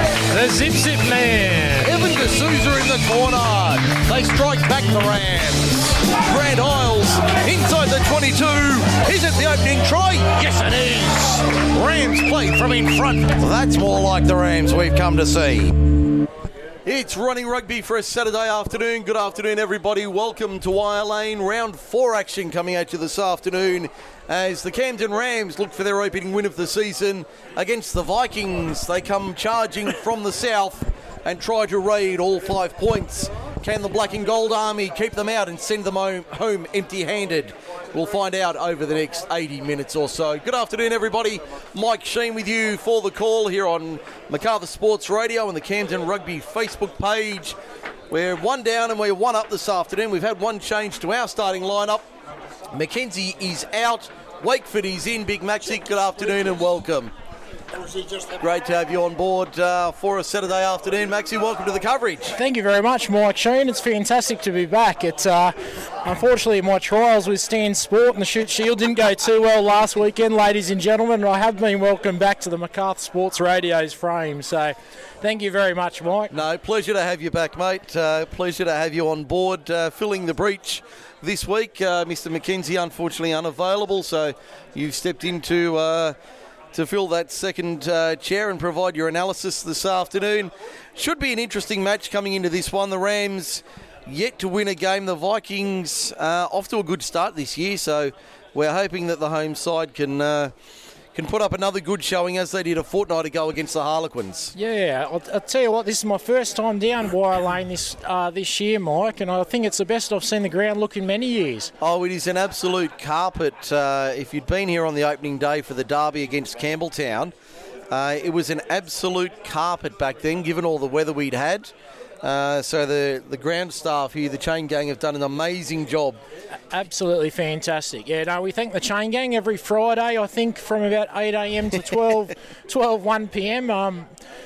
The zip zip man. Evan D'Souza in the corner. They strike back the Rams. Grant Isles inside the 22. Is it the opening try? Yes, it is. Rams play from in front. That's more like the Rams we've come to see. It's running rugby for a Saturday afternoon. Good afternoon, everybody. Welcome to Wire Lane. Round four action coming at you this afternoon as the Camden Rams look for their opening win of the season against the Vikings. They come charging from the south and try to raid all five points. Can the Black and Gold Army keep them out and send them home, empty handed? We'll find out over the next 80 minutes or so. Good afternoon, everybody. Mike Sheen with you for the call here on Macarthur Sports Radio and the Camden Rugby Facebook page. We're one down and we're one up this afternoon. We've had one change to our starting lineup. Mackenzie is out. Wakeford is in. Big Maxi, good afternoon and welcome. Great to have you on board uh, for a Saturday afternoon. Maxi, welcome to the coverage. Thank you very much, Mike Sheen. It's fantastic to be back. It's uh, unfortunately my trials with Stan Sport and the Shute Shield didn't go too well last weekend, ladies and gentlemen. I have been welcomed back to the Macarthur Sports Radio's frame. So, thank you very much, Mike. No, pleasure to have you back, mate. Uh, pleasure to have you on board, uh, filling the breach this week. Uh, Mr. McKenzie, unfortunately, unavailable, so you've stepped into uh, to fill that second uh, chair and provide your analysis this afternoon. Should be an interesting match coming into this one. The Rams yet to win a game. The Vikings uh, off to a good start this year, so we're hoping that the home side can. Uh, can put up another good showing as they did a fortnight ago against the Harlequins. Yeah, I'll, I'll tell you what, this is my first time down Wire Lane this uh, this year, Mike, and I think it's the best I've seen the ground look in many years. Oh, it is an absolute carpet. Uh, if you'd been here on the opening day for the derby against Campbelltown, uh, it was an absolute carpet back then, given all the weather we'd had. Uh, so the, the ground staff here, the chain gang, have done an amazing job. Absolutely fantastic. Yeah, no, we thank the chain gang every Friday, I think, from about 8am to 12, 12 1 pm. Um,